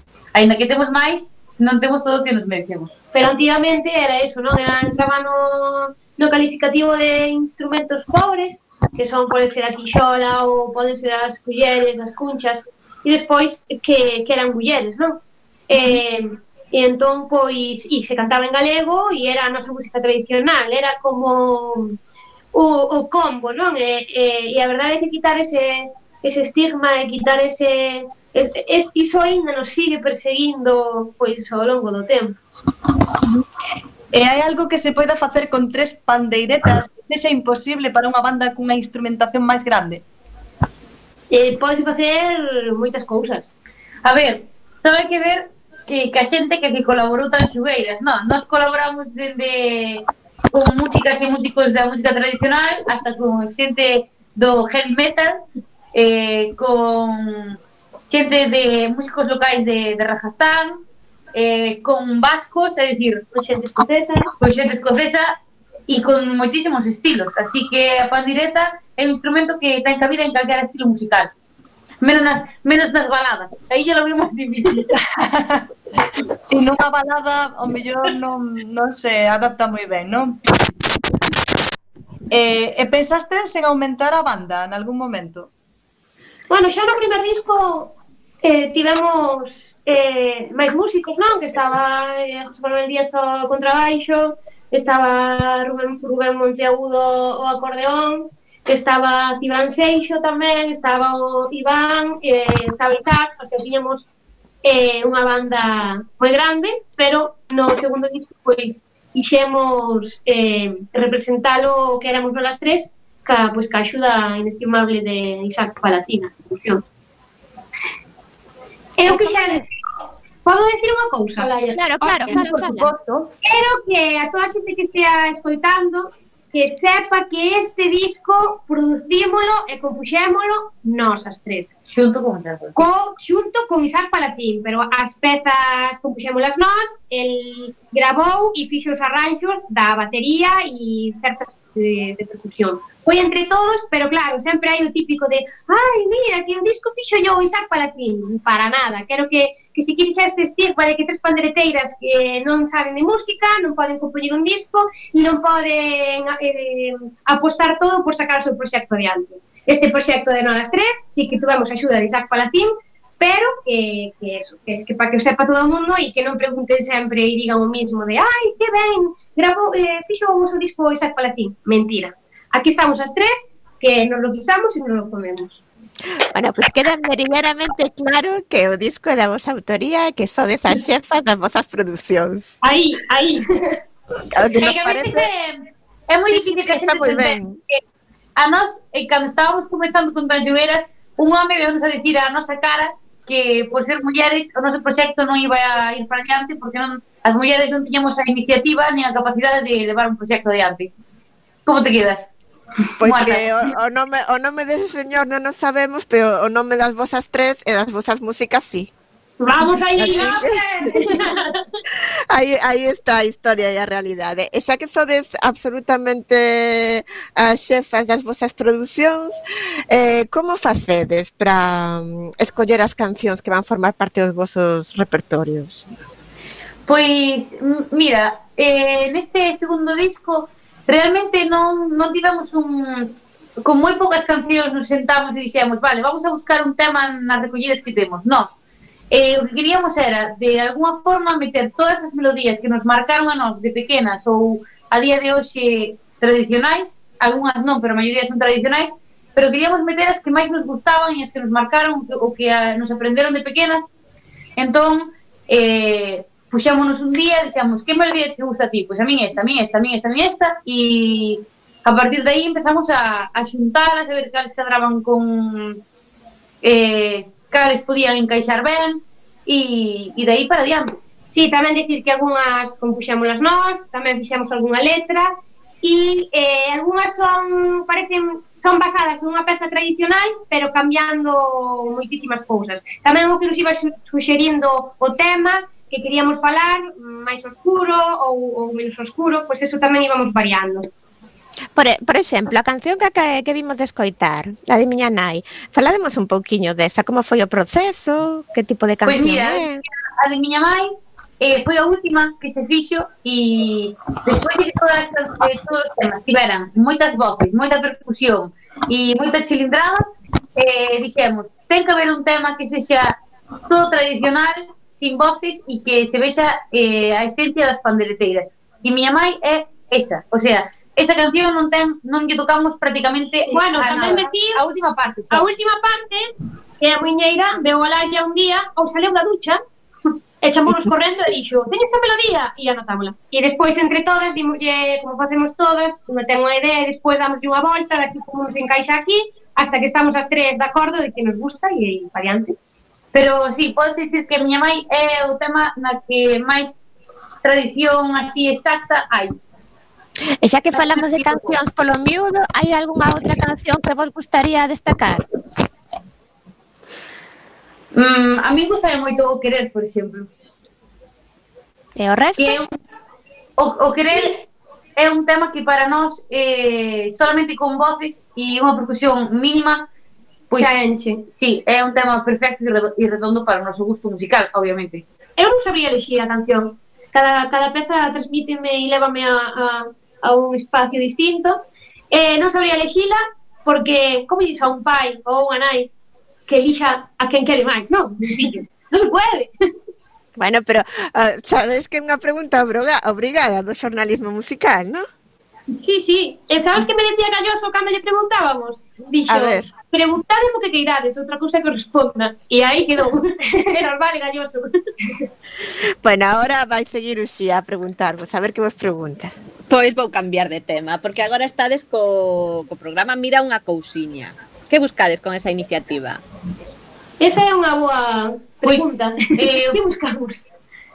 Ainda que temos máis, non temos todo o que nos merecemos. Pero antigamente era eso, non? Era, entraba no, no calificativo de instrumentos pobres, que son pode ser a tixola ou poden ser as culleres, as cunchas, e despois que, que eran mulleres, non? Eh, E entón, pois, e se cantaba en galego e era a nosa música tradicional, era como o, o combo, non? E, e, e a verdade é que quitar ese, ese estigma e quitar ese... Es, es, iso ainda nos sigue perseguindo pois ao longo do tempo. E hai algo que se poida facer con tres pandeiretas que sexa imposible para unha banda cunha instrumentación máis grande? Eh, podes facer moitas cousas. A ver, só hai que ver que, que a xente que, que colaborou tan xugueiras, non? Nós colaboramos dende con músicas e músicos da música tradicional hasta con xente do heavy metal, eh, con xente de músicos locais de, de Rajastán, eh, con vascos, é dicir, con xente escocesa, con xente escocesa e con moitísimos estilos. Así que a pandireta é un instrumento que ten cabida en calquera estilo musical menos nas, menos nas baladas. Aí ya lo veo máis difícil. si nunha balada, o mellor non, non se adapta moi ben, non? Eh, e pensastes en aumentar a banda en algún momento? Bueno, xa no primer disco eh, tivemos eh, máis músicos, non? Que estaba eh, José Manuel Díaz o contrabaixo, estaba Rubén, Rubén Monteagudo o acordeón, que estaba Cibran Seixo tamén, estaba o Iván, eh, estaba Isaac, o sea, tiñamos eh, unha banda moi grande, pero no segundo disco, pois, ixemos eh, representalo que éramos nolas tres, ca, pois, ca axuda inestimable de Isaac Palacina. Eu que xa Podo decir unha cousa? Claro, claro, claro, claro. Quero que a toda a xente que estea escoitando que sepa que este disco producímolo e compuxémolo nós as tres. Xunto con Isaac Co, xunto con Isaac Palacín, pero as pezas compuxémolas nós, el grabou e fixo os arranxos da batería e certas de, de percusión foi entre todos, pero claro, sempre hai o típico de ai, mira, que o disco fixo yo o Isaac Palacín, para nada, quero que, que se quires este estigma de que tres pandereteiras que non saben de música, non poden compoñer un disco e non poden eh, apostar todo por sacar o seu proxecto adiante. Este proxecto de Nonas 3, si sí que tuvemos a axuda de Isaac Palacín, pero que, que eso, que, es que para que o sepa todo o mundo e que non pregunten sempre e digan o mismo de ai, que ben, grabou, eh, fixo o seu disco Isaac Palacín. Mentira, aquí estamos as tres, que nos lo pisamos e nos lo comemos. Bueno, pois pues queda meridianamente claro que o disco é da vosa autoría e que sodes as xefas das vosas producións. Aí, aí. O que nos parece... É, moi sí, difícil sí, que a gente se ben. a nós, eh, cando estábamos comenzando con Tanxugueras, un home veunos a dicir a nosa cara que por ser mulleres o noso proxecto non iba a ir para adiante porque non, as mulleres non tiñamos a iniciativa ni a capacidade de levar un proxecto adiante. Como te quedas? Pois que o, o, nome, o nome dese señor non o sabemos, pero o nome das vosas tres e das vosas músicas sí. Vamos aí, aí, aí está a historia e a realidade. E ¿eh? xa que sodes absolutamente as xefas das vosas producións, eh, como facedes para mm, escoller as cancións que van formar parte dos vosos repertorios? Pois, mira, eh, neste segundo disco realmente non, non tivemos un con moi poucas cancións nos sentamos e dixemos, vale, vamos a buscar un tema nas recollidas que temos, non eh, o que queríamos era, de alguna forma, meter todas as melodías que nos marcaron a nós de pequenas ou a día de hoxe tradicionais, algunhas non, pero a maioría son tradicionais, pero queríamos meter as que máis nos gustaban e as que nos marcaron o que a, nos aprenderon de pequenas. Entón, eh, puxámonos un día e dixamos que melodía che gusta a ti? Pois a min esta, a min esta, a min esta, a min esta e a partir de aí empezamos a, a xuntalas a ver cales cadraban con eh, cales podían encaixar ben e, e de aí para diante Sí, tamén dicir que algunhas compuxámolas nós, tamén fixemos algunha letra e eh, algunhas son parecen son basadas nunha peza tradicional, pero cambiando moitísimas cousas. Tamén o que nos iba suxerindo o tema que queríamos falar máis oscuro ou, ou menos oscuro, pois eso tamén íbamos variando. Por, por exemplo, a canción que, que, que vimos de escoitar, a de miña nai, falademos un pouquiño desa, como foi o proceso, que tipo de pois canción mira, é? a de miña nai eh, foi a última que se fixo e despois de todas de todos os temas tiveran moitas voces, moita percusión e moita cilindrada, eh, dixemos, ten que haber un tema que sexa todo tradicional sin voces e que se vexa eh, a esencia das pandereteiras. E miña mai é esa, o sea, esa canción non ten non lle tocamos prácticamente sí. bueno, a tamén nada. decir a última parte, só. A última parte que a muñeira veu a Laia un día ou saleu da ducha e chamounos correndo e dixo, teño esta melodía, e anotámola. E despois, entre todas, dimoslle, como facemos todas, unha ten unha idea, e despois damoslle unha volta, daqui como nos encaixa aquí, hasta que estamos as tres de acordo de que nos gusta e, variante. para adiante. Pero sí, podes dicir que miña nai é o tema na que máis tradición así exacta hai. E xa que falamos de cancións polo miúdo, hai algunha outra canción que vos gustaría destacar? Mm, a mí gusta moito o querer, por exemplo. E o resto? Que é un, o, o querer é un tema que para nós eh, solamente con voces e unha percusión mínima Pois, Caenche. Sí, é un tema perfecto e redondo para o noso gusto musical, obviamente. Eu non sabría elixir a canción. Cada, cada peza transmíteme e lévame a, a, a un espacio distinto. Eh, non sabría elixila porque, como dices a un pai ou unha nai que elixa a quen quere máis, non? non se pode. Bueno, pero uh, sabes que é unha pregunta obrigada do xornalismo musical, non? Sí, sí. E sabes que me decía Galloso cando lle preguntábamos? Dixo, a ver preguntademe o que queirades, outra cousa que responda. E aí quedou. Normal galloso. bueno, agora vai seguir Uxía a preguntarvos, a ver que vos pregunta. Pois vou cambiar de tema, porque agora estades co, co programa Mira unha cousiña. Que buscades con esa iniciativa? Esa é unha boa pois, pregunta. Eh, que buscamos?